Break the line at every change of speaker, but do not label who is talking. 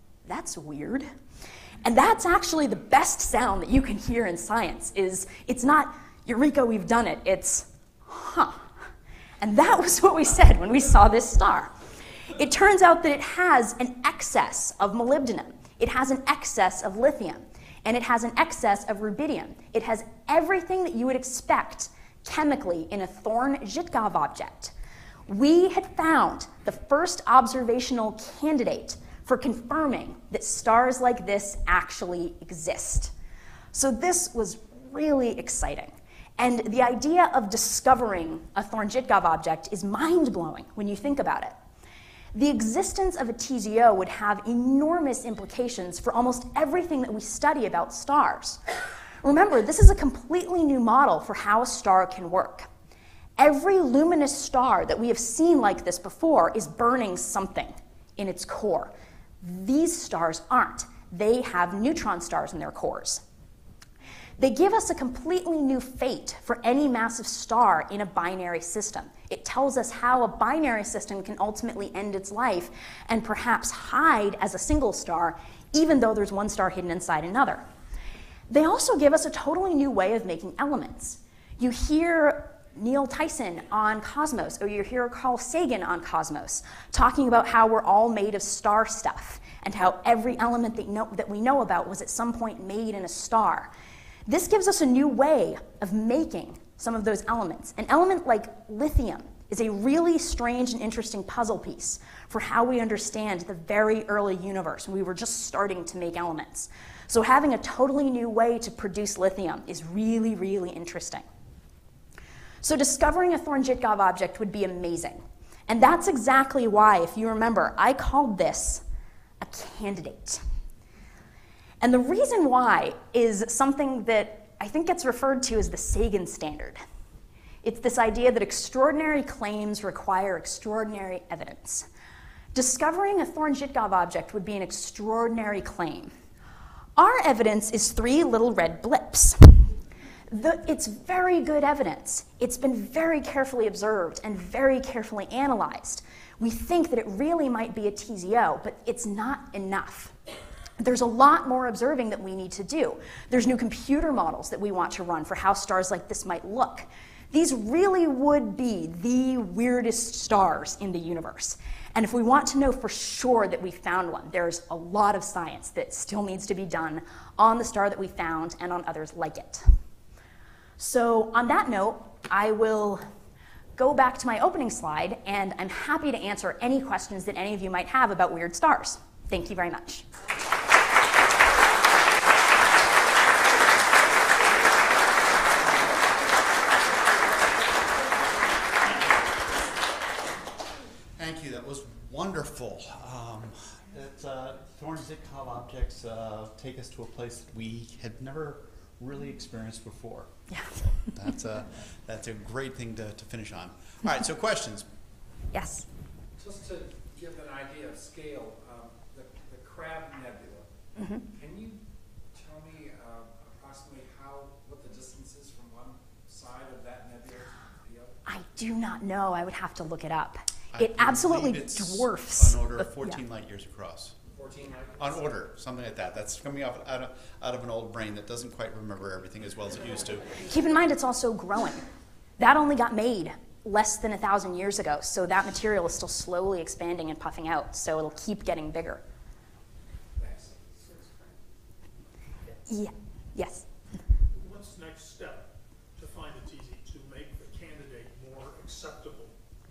that's weird. And that's actually the best sound that you can hear in science is it's not Eureka, we've done it. It's huh. And that was what we said when we saw this star. It turns out that it has an excess of molybdenum, it has an excess of lithium, and it has an excess of rubidium. It has everything that you would expect chemically in a Thorne Żytkow object. We had found the first observational candidate for confirming that stars like this actually exist. So this was really exciting. And the idea of discovering a Thorne Żytkow object is mind blowing when you think about it the existence of a TZO would have enormous implications for almost everything that we study about stars. Remember, this is a completely new model for how a star can work. Every luminous star that we have seen like this before is burning something in its core. These stars aren't. They have neutron stars in their cores. They give us a completely new fate for any massive star in a binary system. It tells us how a binary system can ultimately end its life and perhaps hide as a single star, even though there's one star hidden inside another. They also give us a totally new way of making elements. You hear Neil Tyson on Cosmos, or you hear Carl Sagan on Cosmos, talking about how we're all made of star stuff and how every element that, know, that we know about was at some point made in a star. This gives us a new way of making some of those elements. An element like lithium is a really strange and interesting puzzle piece for how we understand the very early universe when we were just starting to make elements. So, having a totally new way to produce lithium is really, really interesting. So, discovering a Thorne Żytkow object would be amazing. And that's exactly why, if you remember, I called this a candidate. And the reason why is something that I think gets referred to as the Sagan standard. It's this idea that extraordinary claims require extraordinary evidence. Discovering a Thorne-Żytkow object would be an extraordinary claim. Our evidence is three little red blips. The, it's very good evidence. It's been very carefully observed and very carefully analyzed. We think that it really might be a TZO, but it's not enough. There's a lot more observing that we need to do. There's new computer models that we want to run for how stars like this might look. These really would be the weirdest stars in the universe. And if we want to know for sure that we found one, there's a lot of science that still needs to be done on the star that we found and on others like it. So, on that note, I will go back to my opening slide, and I'm happy to answer any questions that any of you might have about weird stars. Thank you very much.
Thank you. That was wonderful. Um, it, uh, Thorne-Żytkow objects uh, take us to a place that we had never really experienced before.
Yeah.
So that's a that's a great thing to, to finish on. All right. So questions.
Yes.
Just to give an idea of scale, um, the, the Crab Nebula,
Mm-hmm.
can you tell me uh, approximately how, what the distance is from one side of that nebula to the other?
I do not know. I would have to look it up.
I
It absolutely
it's
dwarfs.
An order of 14
yeah.
light years across.
14 light
On order, something like that. That's coming off out of, out of an old brain that doesn't quite remember everything as well as it used to.
Keep in mind, it's also growing. That only got made less than a thousand years ago, so that material is still slowly expanding and puffing out, so it'll keep getting bigger. Yeah. Yes.
What's the next step to find a TZ to make the candidate more acceptable?